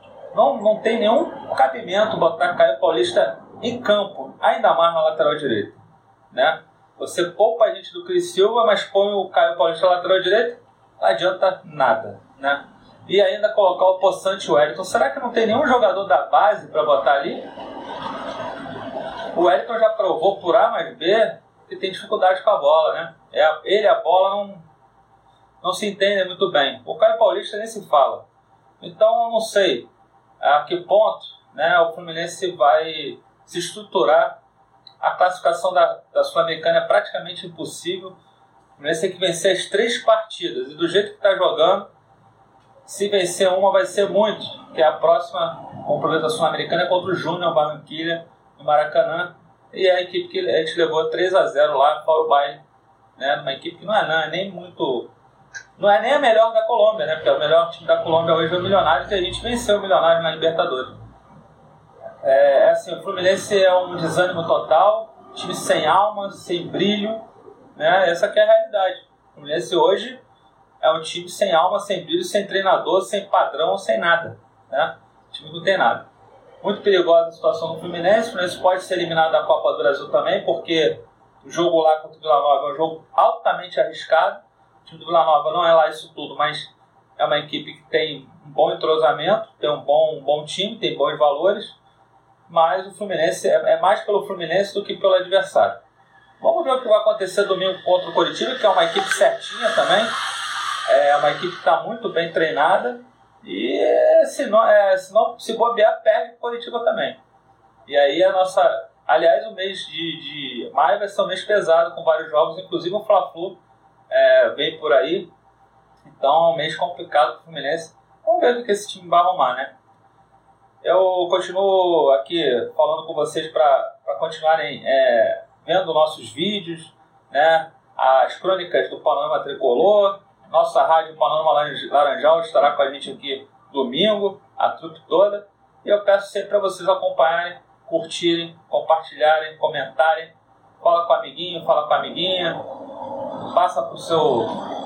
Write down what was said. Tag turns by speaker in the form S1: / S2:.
S1: Não, não tem nenhum cabimento botar Caio Paulista em campo, ainda mais na lateral direita, né? Você poupa a gente do Cris Silva, mas põe o Caio Paulista na lateral direita, não adianta nada, né? E ainda colocar o Poçante e o Wellington. Será que não tem nenhum jogador da base para botar ali? O Wellington já provou por A mais B que tem dificuldade com a bola, né? É, ele a bola não, não se entendem muito bem. O Caio Paulista nem se fala. Então eu não sei a que ponto né, o Fluminense vai se estruturar. A classificação da, da Sul-Americana é praticamente impossível Fluminense tem que vencer as três partidas. E do jeito que está jogando, se vencer uma vai ser muito, que é a próxima compromisso Sul-Americana é contra o Júnior Barranquilha, no Maracanã. E é a equipe que a gente levou 3 a 0 lá, fora o baile. Né? Uma equipe que não é, não, é nem muito. Não é nem a melhor da Colômbia, né? Porque o melhor time da Colômbia hoje é o Milionários e a gente venceu o Milionários na Libertadores. É, é assim, o Fluminense é um desânimo total, time sem alma, sem brilho, né? Essa é a realidade. O Fluminense hoje é um time sem alma, sem brilho, sem treinador, sem padrão, sem nada. Né? O time não tem nada. Muito perigosa a situação do Fluminense. O Fluminense pode ser eliminado da Copa do Brasil também, porque o jogo lá contra o Vila Nova é um jogo altamente arriscado. O time do Vila Nova não é lá isso tudo, mas é uma equipe que tem um bom entrosamento, tem um bom, um bom time, tem bons valores. Mas o Fluminense é, é mais pelo Fluminense do que pelo adversário. Vamos ver o que vai acontecer domingo contra o Curitiba, que é uma equipe certinha também. É uma equipe que está muito bem treinada. E se não, é, se, não, se bobear, perde o Curitiba também. E aí a nossa. Aliás, o mês de, de maio vai ser um mês pesado com vários jogos, inclusive o Fla-Flu é, vem por aí. Então é um mês complicado para o Fluminense. Vamos ver o que esse time vai arrumar, né? Eu continuo aqui falando com vocês para continuarem é, vendo nossos vídeos, né? as crônicas do Panorama Tricolor, nossa rádio Panorama Laranjal estará com a gente aqui domingo, a trupe toda. E eu peço sempre para vocês acompanharem, curtirem, compartilharem, comentarem. Fala com o amiguinho, fala com a amiguinha, passa para seu,